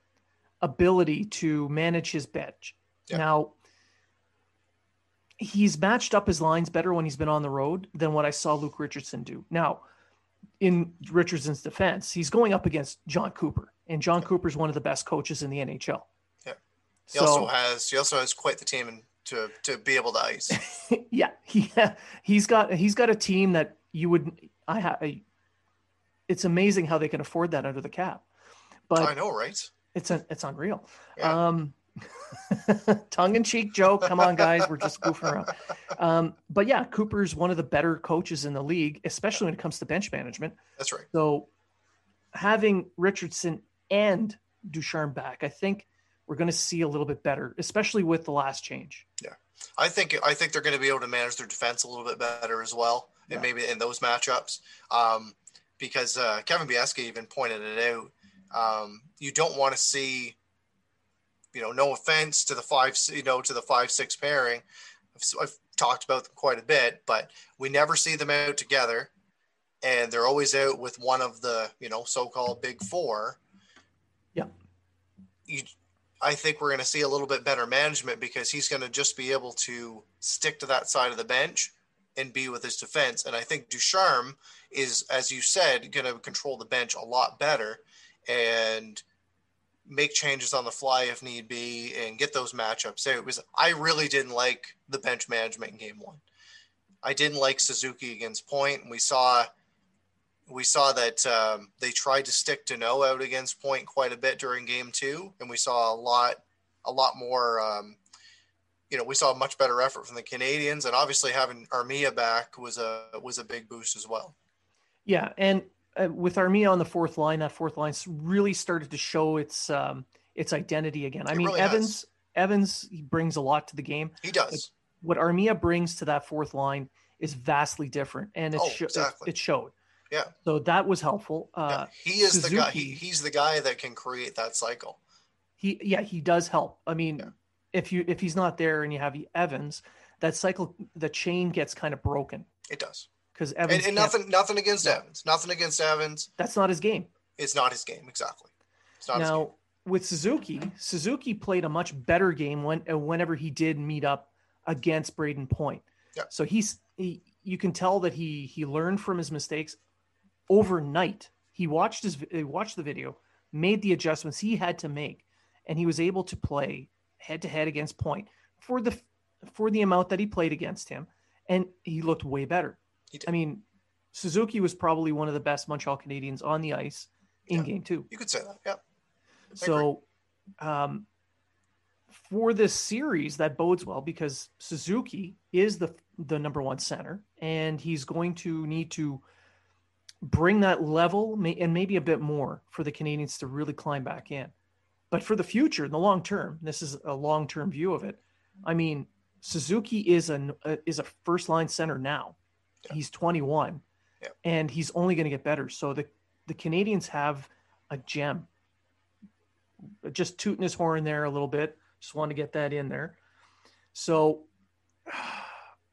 ability to manage his bench. Yeah. Now, he's matched up his lines better when he's been on the road than what I saw Luke Richardson do. Now, in Richardson's defense, he's going up against Jon Cooper, and Jon Cooper's one of the best coaches in the NHL. Yeah. He So, also has he also has quite the team and to to be able to ice. yeah, he he's got he's got a team that you would I have. It's amazing how they can afford that under the cap, but I know, right? It's a, it's unreal. Yeah. Um, tongue in cheek joke. Come on, guys, we're just goofing around. Um, but yeah, Cooper's one of the better coaches in the league, especially when it comes to bench management. That's right. So having Richardson and Ducharme back, I think we're going to see a little bit better, especially with the last change. Yeah, I think I think they're going to be able to manage their defense a little bit better as well, Yeah. and maybe in those matchups, um, because uh, Kevin Biesky even pointed it out. Um, you don't want to see, you know, no offense to the five, you know, to the five six pairing. I've, I've talked about them quite a bit, but we never see them out together, and they're always out with one of the, you know, so-called big four. Yeah. You I think we're going to see a little bit better management because he's going to just be able to stick to that side of the bench and be with his defense. And I think Ducharme is, as you said, going to control the bench a lot better and make changes on the fly if need be and get those matchups out. Because I really didn't like the bench management in game one. I didn't like Suzuki against Point. We saw we saw that um, they tried to stick Danault against Point quite a bit during Game Two, and we saw a lot, a lot more. Um, you know, we saw a much better effort from the Canadians, and obviously having Armia back was a was a big boost as well. Yeah, and uh, with Armia on the fourth line, that fourth line really started to show its um, its identity again. I It mean, really. Evans Evans he brings a lot to the game. He does. what Armia brings to that fourth line is vastly different, and it, Oh, sho- exactly. it showed. Yeah. So that was helpful. Yeah. Uh, He is the guy. He, he's the guy that can create that cycle. he, yeah, he does help. I mean, Yeah. if you if he's not there and you have Evans, that cycle, the chain gets kind of broken It does. Because Evans. And, and nothing, nothing against. Evans. Nothing against Evans. That's not his game. It's not his game. Exactly. It's not. Now with Suzuki, Suzuki played a much better game when uh, whenever he did meet up against Brayden Point. Yeah. So he's he, you can tell that he he learned from his mistakes overnight. He watched his he watched the video, made the adjustments he had to make, and he was able to play head to head against Point for the for the amount that he played against him, and he looked way better. I mean, Suzuki was probably one of the best Montreal Canadiens on the ice in Yeah. game two. You could say that. Yeah. So, um, for this series, that bodes well because Suzuki is the the number one center, and he's going to need to bring that level and maybe a bit more for the Canadians to really climb back in. But for the future, in the long term, this is a long term view of it. I mean, Suzuki is an uh, is a first line center now. Yeah. He's 21, Yeah. and he's only going to get better. So the the Canadians have a gem. Just tooting his horn there a little bit. Just want to get that in there. So